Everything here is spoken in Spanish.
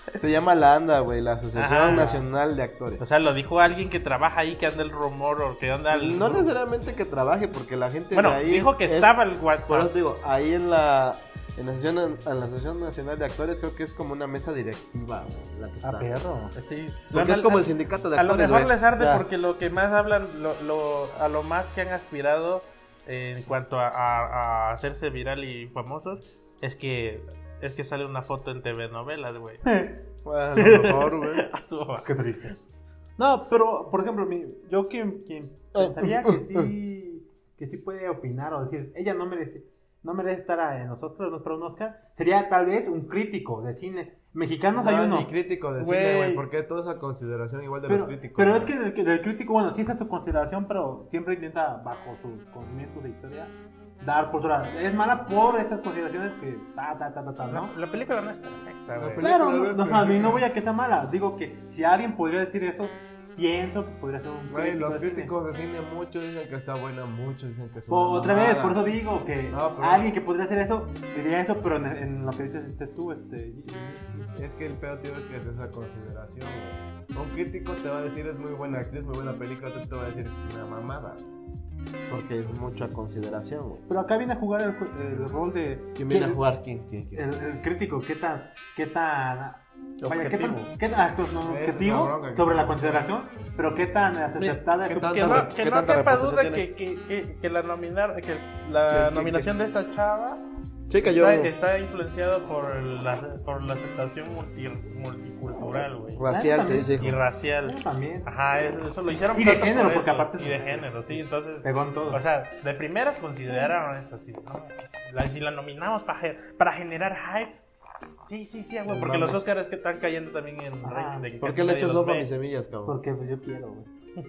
Se llama la ANDA, güey, la Asociación Ajá. Nacional de Actores. O sea, lo dijo alguien que trabaja ahí, que anda el rumor o que anda el... No necesariamente que trabaje, porque la gente Bueno, de ahí. dijo es- que es- estaba el Por eso WhatsApp. te digo, ahí en la, en, la asociación, en la Asociación Nacional de Actores, creo que es como una mesa directiva, güey, la que está. Ah, perro. Sí. Porque Bueno, es como a- el sindicato de A lo actores. mejor güey. les arde Ya. porque lo que más hablan, lo, lo- a lo más que han aspirado en cuanto a, a- a hacerse viral y famosos, es que es que sale una foto en TV novelas, güey. Bueno, a lo mejor, güey. A su- Qué triste. No, pero, por ejemplo, mi, yo Ah. quien, quien pensaría que sí, que sí puede opinar o decir, ella no merece. no merece estar a- en nosotros no para un Oscar, sería tal vez un crítico de cine. Mexicanos hay No, uno. ni crítico de Güey. cine, güey, porque toda esa consideración igual de Pero, los críticos. pero güey. es que del, del crítico, bueno, sí está su consideración, pero siempre intenta, bajo sus conocimientos de historia, dar postura. Es mala por estas consideraciones que ta, ta, ta, ta, ta, ¿no? La, la película no es perfecta, La güey. película- Claro, no no, es no, o sea, a mí perfecta. no voy a que sea mala. Digo que si alguien podría decir eso, pienso que podría ser un Güey, los de cine. críticos de cine, muchos dicen que está buena, muchos dicen que es una O- otra vez, mamada. por eso digo que No, pero- alguien que podría hacer eso diría eso, pero en, en lo que dices este, tú, este. Es que el peor tío que es esa consideración, güey. Un crítico te va a decir es muy buena actriz, muy buena película, otro te va a decir es una mamada. Porque es mucha consideración, güey. Pero acá viene a jugar el, ju- el rol de. ¿Quién viene a ¿quién- jugar? ¿Quién? ¿Quién? quién? El, el crítico, ¿qué tan. ¿Qué tan. Vaya, ¿qué Objetivo. tan. ¿Qué tan ah, pues, no, Esa es objetivo la bronca. sobre la consideración? Pero ¿qué tan aceptada ¿qué es su- tan- Que no, ¿Qué que no tanta quepa reputación duda tiene? que, que, que, que la, nominar, que ¿Qué- la qué- nominación de esta chava Chica, yo. está, está influenciado por la, por la aceptación multi- multicultural, güey. Racial se dice, Y hijo. racial. Yo También. Ajá, eso, eso lo hicieron Y de tanto género, por porque eso, aparte- Y de género, sí, entonces... Pegó en todo. O sea, de primeras consideraron eso, así, no, es que si la, si la nominamos para, ge- para generar hype, sí, sí, sí, güey, porque Mames. los Oscars que están cayendo también en Ajá. ranking de que Ah. ¿Por casi qué le nadie echas los sopa a ve. mis semillas, cabrón? porque pues, yo quiero, güey.